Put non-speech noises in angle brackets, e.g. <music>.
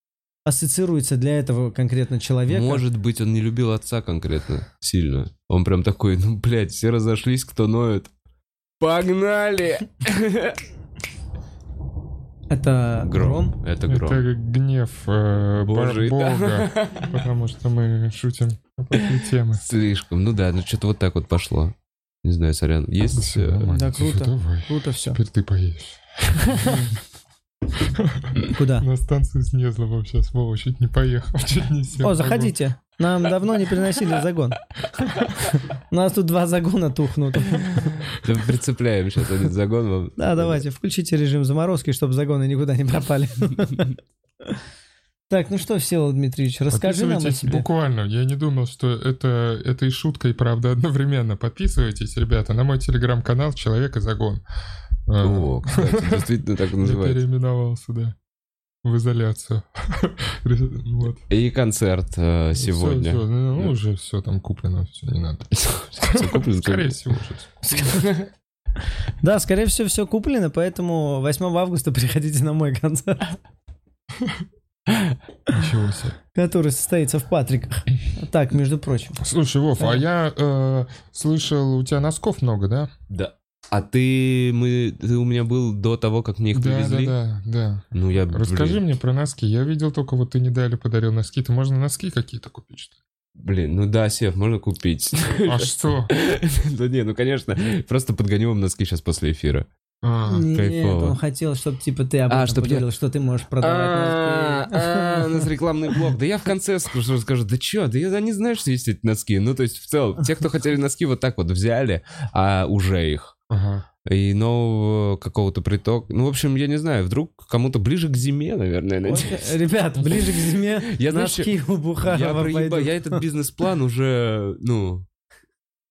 ассоциируется для этого конкретно человека. Может быть, он не любил отца конкретно сильно. Он прям такой, ну, блядь, все разошлись, кто ноет. Погнали! Это гром. Это гром. Это гнев э, Божий, да. Бога, потому что мы шутим на такие темы. Слишком. Ну да, ну что-то вот так вот пошло. Не знаю, сорян. Есть... Всё, э, нормально. Да, Всё, круто. Давай. Круто все. Теперь ты поедешь. Куда? На станцию снезла вообще, Вова чуть не поехал, <laughs> чуть не сел. О, заходите. Нам давно не приносили загон. У нас тут два загона тухнут. да Прицепляем сейчас один загон вам. Да, давайте, включите режим заморозки, чтобы загоны никуда не пропали. Так, ну что, Всеволод Дмитриевич, расскажи нам о Подписывайтесь себе. буквально. Я не думал, что это, это и шутка, и правда одновременно. Подписывайтесь, ребята, на мой телеграм-канал «Человек и загон». Э, О, кстати, действительно так и я называется. переименовался, да. В изоляцию. <laughs> Вот. И концерт э, Всё, сегодня. всё, ну, ну, уже все там куплено, все, не надо. Всё куплено, как Скорее бы. всего, уже. Да, скорее всего, все куплено, поэтому 8 августа приходите на мой концерт. Ничего себе. который состоится в Патриках. Так, между прочим. Слушай, Вов, а я э, слышал, у тебя носков много, да? Да. А ты, мы, ты у меня был до того, как мне их да, привезли? да, да, да. Ну, я, Расскажи блин, мне про носки. Я видел только, вот ты не дали, подарил носки. Ты можно носки какие-то купить, что ли? блин, ну да, Сев, можно купить. <laughs> А что? Да не, ну, конечно, просто подгоню вам носки сейчас после эфира. А, Нет, кайфово. он хотел, чтобы типа ты об А, этом чтоб я- поговорил, что ты можешь А, продавать а, У носки. нас рекламный блок. Да я в конце скажу, скажу, да чё, да я да не знаю, что есть эти носки. Ну, то есть, в целом, те, кто хотели носки, вот так вот взяли, а уже их. Ага. И нового какого-то приток. Ну, в общем, я не знаю, вдруг кому-то ближе к зиме, наверное, <laughs> Вот, надеюсь. э, Ребят, ближе к зиме ну, Я, знаешь, носки у <laughs> Я, Бухарова проеба- пойдут. я этот бизнес-план уже, <laughs> ну...